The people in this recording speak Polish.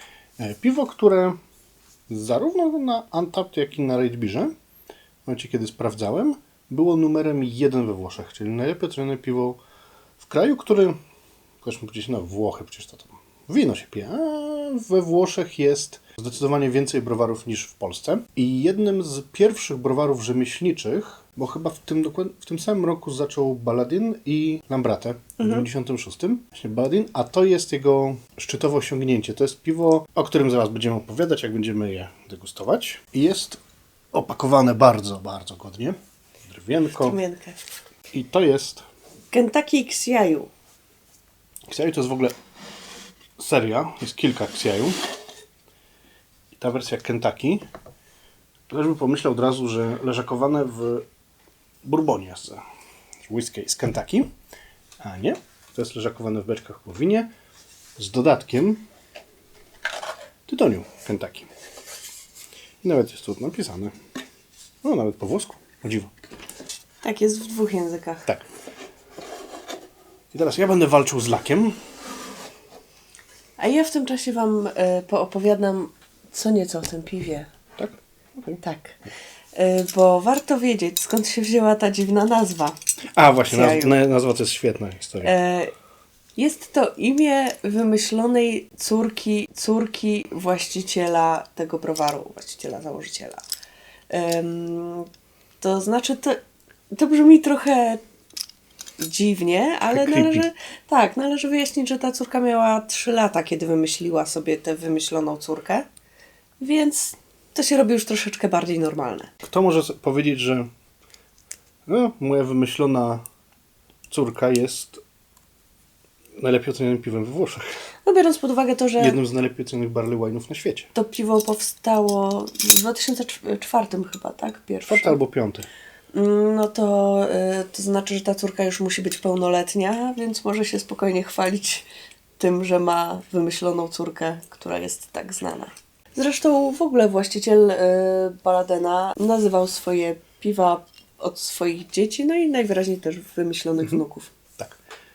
E, Piwo, które zarówno na Untapped, jak i na Raidbirze, w momencie kiedy sprawdzałem, było numerem jeden we Włoszech, czyli najlepiej ocenione piwo w kraju, który, proszę powiedzieć, no Włochy, przecież to tam wino się pije, a we Włoszech jest zdecydowanie więcej browarów niż w Polsce. I jednym z pierwszych browarów rzemieślniczych, bo chyba w tym, w tym samym roku zaczął Baladin i Lambrate w 96. Właśnie Baladin, a to jest jego szczytowe osiągnięcie. To jest piwo, o którym zaraz będziemy opowiadać, jak będziemy je degustować. I jest opakowane bardzo, bardzo godnie. Trumienkę. I to jest Kentucky Xiaju. Xiaju to jest w ogóle seria, jest kilka Xiaju. I ta wersja Kentucky, ktoś by pomyślał od razu, że leżakowane w bourbonie z whisky z Kentucky, a nie. To jest leżakowane w beczkach po winie z dodatkiem tytoniu Kentucky. I nawet jest tu napisane, no nawet po włosku, o dziwo. Tak, jest w dwóch językach. Tak. I teraz ja będę walczył z lakiem. A ja w tym czasie Wam e, poopowiadam co nieco o tym piwie. Tak? Okej. Tak. E, bo warto wiedzieć, skąd się wzięła ta dziwna nazwa. A właśnie, naz nazwa to jest świetna historia. E, Jest to imię wymyślonej córki, córki właściciela tego browaru, właściciela, założyciela. To znaczy, to, to brzmi trochę dziwnie, ale Creepy. należy, tak, należy wyjaśnić, że ta córka miała 3 lata, kiedy wymyśliła sobie tę wymyśloną córkę, więc to się robi już troszeczkę bardziej normalne. Kto może powiedzieć, że no, moja wymyślona córka jest najlepiej ocenionym piwem we Włoszech. No biorąc pod uwagę to, że Jednym z najlepiej ocenionych barley wine'ów na świecie. to piwo powstało w 2004 chyba, tak? Pierwsze. Czwarty albo piąty. No to, y, to znaczy, że ta córka już musi być pełnoletnia, więc może się spokojnie chwalić tym, że ma wymyśloną córkę, która jest tak znana. Zresztą w ogóle właściciel y, Baladena nazywał swoje piwa od swoich dzieci, no i najwyraźniej też wymyślonych wnuków. Tak.